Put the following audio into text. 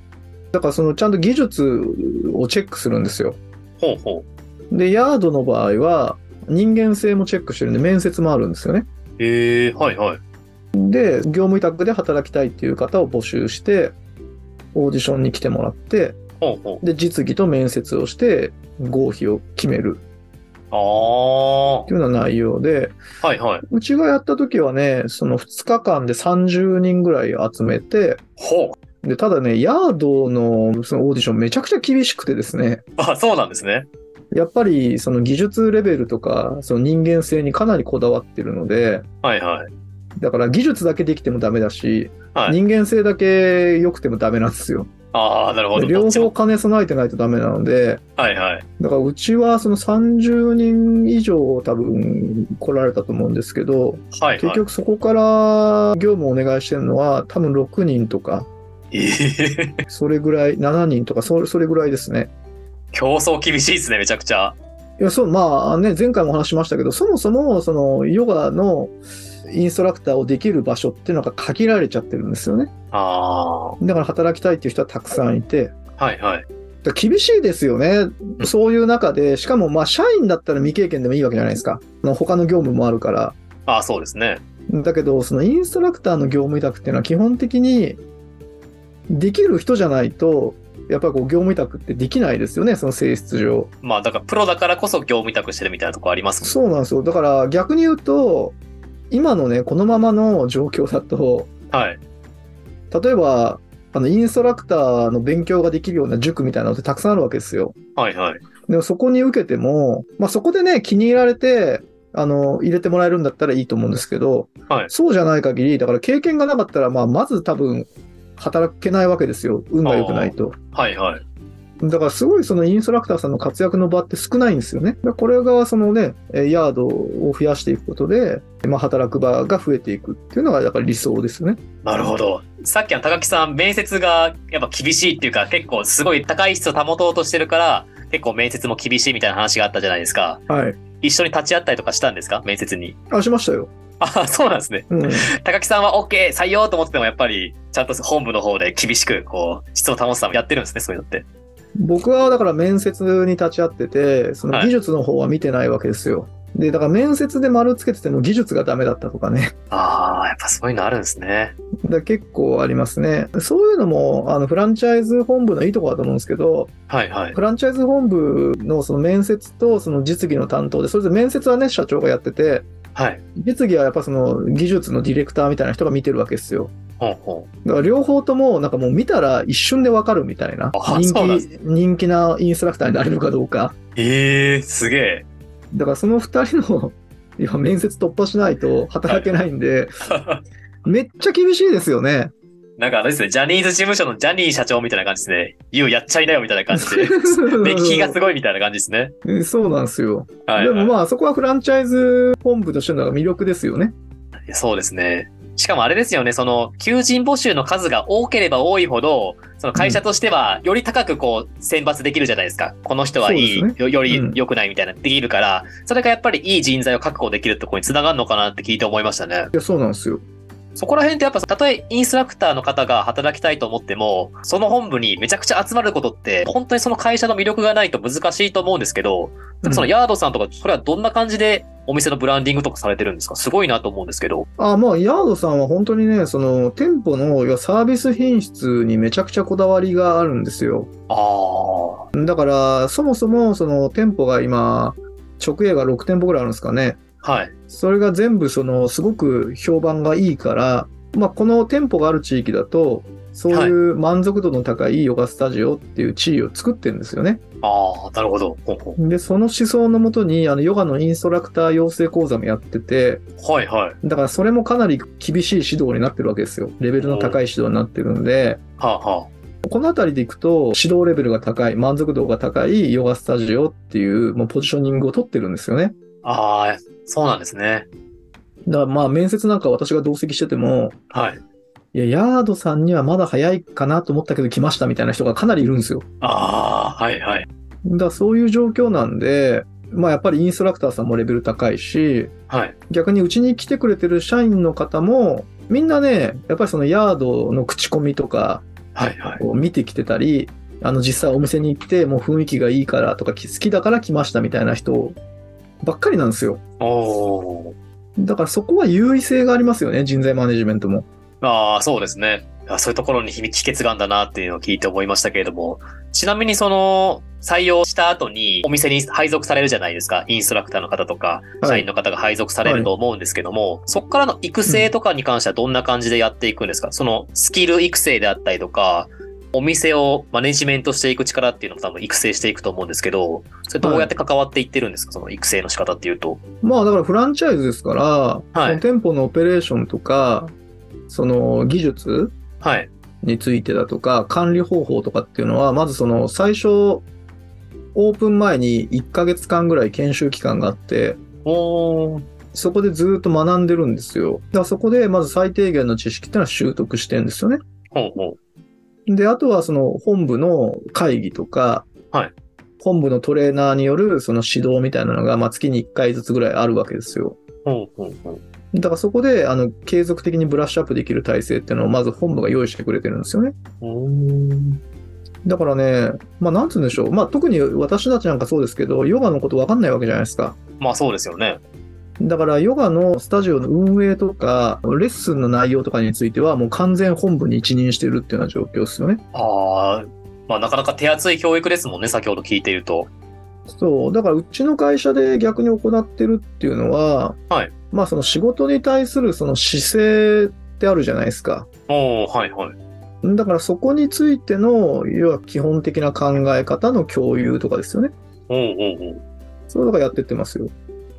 だから、その、ちゃんと技術をチェックするんですよ。ほうほで、ヤードの場合は、人間性もチェックしてるんで、面接もあるんですよね。う。ええはいはい。で、業務委託で働きたいっていう方を募集して、オーディションに来てもらって、ほうほで、実技と面接をして、合否を決めるう。あっていうような内容で、あ。はいはい。うちがやった時はね、その2日間で30人ぐらい集めて、ほう。で、ただね、ヤードのそのオーディションめちゃくちゃ厳しくてですね、あ、そうなんですね。やっぱりその技術レベルとか、その人間性にかなりこだわってるので、はいはい。だから技術だけできてもダメだし、はい人間性だけ良くてもダメなんですよ。ああ、なるほど。で両どっち方も。兼ね備えてないとダメなので、はいはい。だからうちはその30人以上多分来られたと思うんですけど、はい結はい。局そこから業務をお願いしてるのは多分6人とか、ええそれぐらい、7人とか、それそれぐらいですね。競争厳しいですね、めちゃくちゃ。いや、そう、まあね、前回もお話ししましたけど、そもそも、その、ヨガのインストラクターをできる場所っていうのが限られちゃってるんですよね。ああ。はだから働きたいっていう人はたくさんいて、いはい。だから厳しいですよね。そういう中で、しかも、まあ、社員だったら未経験でもいいわけじゃないですか。あの他の業務もあるから。ああ、そうですね。だけど、そのインストラクターの業務委託っていうのは基本的に、できる人じゃないと、やっぱりこう業務委託ってできないですよね、その性質上。まあ、だからプロだからこそ業務委託してるみたいなとこありますそうなんですよ。だから逆に言うと、今のね、このままの状況だと、もん。はい。例えば、あの、インストラクターの勉強ができるような塾みたいなのってたくさんあるわけですよ。はいはい。でもそこに受けても、まあそこでね、気に入られて、あの、入れてもらえるんだったらいいと思うんですけど、はいそうじゃない限り、だから経験がなかったら、まあまず多分、働けないわけですよ。運が良くないと。はいはい。だからすごいそのインストラクターさんの活躍の場って少ないんですよね。だからこれがそのね、えーヤードを増やしていくことで、まあ、働く場が増えていくっていうのがやっぱり理想ですよね。なるほど。さっきの高木さん、面接がやっぱ厳しいっていうか、結構すごい高い質を保とうとしてるから、結構面接も厳しいみたいな話があったじゃないですか。はい。一緒に立ち会ったりとかしたんですか面接に。あ、しましたよ。あ、そうなんですね。うん、高木さんは OK、採用と思ってても、やっぱり、ちゃんと本部の方で厳しく、こう、質を保つためにやってるんですね、そういうのって。僕はだから面接に立ち会ってて、その技術の方は見てないわけですよ。で、だから面接で丸つけてても技術がダメだったとかね。 ああ、やっぱそういうのあるんですね。だから結構ありますね。そういうのも、あの、フランチャイズ本部のいいとこだと思うんですけど、はいはい。フランチャイズ本部のその面接とその実技の担当で、それぞれ面接はね、社長がやってて、はい。実技はやっぱその技術のディレクターみたいな人が見てるわけですよ。ほうほう。だから両方ともなんかもう見たら一瞬でわかるみたいなあ人そうなんで気人気なインストラクターになれるかどうかええすげえ。だからその2人の いや面接突破しないと働けないんで、めっちゃ厳しいですよね。なんかあれですね、ジャニーズ事務所のジャニー社長みたいな感じですね。言うやっちゃいなよみたいな感じで。 目利きがすごいみたいな感じですね。そうなんですよ。はい、でもはまあそこはフランチャイズ本部としての魅力ですよね。い。そうですね。しかもあれですよね、その、求人募集の数が多ければ多いほど、その会社としては、より高くこう、選抜できるじゃないですか。この人はいい、そうですよよりうん良くないみたいな、できるから、それがやっぱりいい人材を確保できるところにつながるのかなって聞いて思いましたね。いやそうなんですよ。そこら辺ってやっぱ、たとえインストラクターの方が働きたいと思っても、その本部にめちゃくちゃ集まることって、本当にその会社の魅力がないと難しいと思うんですけど、なんかそのうんヤードさんとか、それはどんな感じでお店のブランディングとかされてるんですかすごいなと思うんですけど。あまあヤードさんは本当にねその店舗のいやサービス品質にめちゃくちゃこだわりがあるんですよ。ああ。だからそもそもその店舗が今直営が6店舗ぐらいあるんですかね。はい。それが全部そのすごく評判がいいから、まあ、この店舗がある地域だとそういう満足度の高いヨガスタジオっていう地位を作ってるんですよね。ああ、なるほど。ほうほでその思想のもとにあのヨガのインストラクター養成講座もやっててうはいはい。だからそれもかなり厳しい指導になってるわけですよレベルの高い指導になってるんではあ、はこの辺りでいくと指導レベルが高い満足度が高いヨガスタジオっていうもうポジショニングを取ってるんですよね。あ。ああ、そうなんですね。だからまあ面接なんか私が同席しててもはい。いや、ヤードさんにはまだ早いかなと思ったけど来ましたみたいな人がかなりいるんですよ。ああ、はいはい。だからそういう状況なんで、まあやっぱりインストラクターさんもレベル高いし、はい。逆にうちに来てくれてる社員の方も、みんなね、やっぱりそのヤードの口コミとかはいはい。を見てきてたり、あの実際お店に行ってもう雰囲気がいいからとか好きだから来ましたみたいな人ばっかりなんですよ。おお。だからそこは優位性がありますよね、人材マネジメントも。ああ、そうですね。あそういうところに秘密秘訣があるんだなっていうのを聞いて思いましたけれども、ちなみにその採用した後にお店に配属されるじゃないですか。インストラクターの方とか、はい社員の方が配属されると思うんですけども、そこからの育成とかに関してはどんな感じでやっていくんですか、そのスキル育成であったりとか、お店をマネジメントしていく力っていうのも多分育成していくと思うんですけど、それどうやって関わっていってるんですか、その育成の仕方っていうと。まあだからフランチャイズですから、はいその店舗のオペレーションとか、その技術はい。についてだとか、管理方法とかっていうのは、まずその最初、オープン前に1ヶ月間ぐらい研修期間があって、おー。そこでずっと学んでるんですよ。だからそこでまず最低限の知識っていうのは習得してるんですよね。ほうほう。で、あとはその本部の会議とか、はい本部のトレーナーによるその指導みたいなのが、まあ、月に1回ずつぐらいあるわけですよ。ほうほうほう。だからそこであの継続的にブラッシュアップできる体制っていうのをまず本部が用意してくれてるんですよね。おーだからね、まあなんつうんでしょう。まあ特に私たちなんかそうですけど、ヨガのことわかんないわけじゃないですか。まあそうですよね。だからヨガのスタジオの運営とか、レッスンの内容とかについてはもう完全本部に一任してるっていうような状況ですよね。ああ、まあなかなか手厚い教育ですもんね、先ほど聞いていると。そう。だからうちの会社で逆に行ってるっていうのは、はいまあその仕事に対するその姿勢ってあるじゃないですか。おおはいはい。だからそこについての、要は基本的な考え方の共有とかですよね。おうおうおうそういうのがやってってますよ。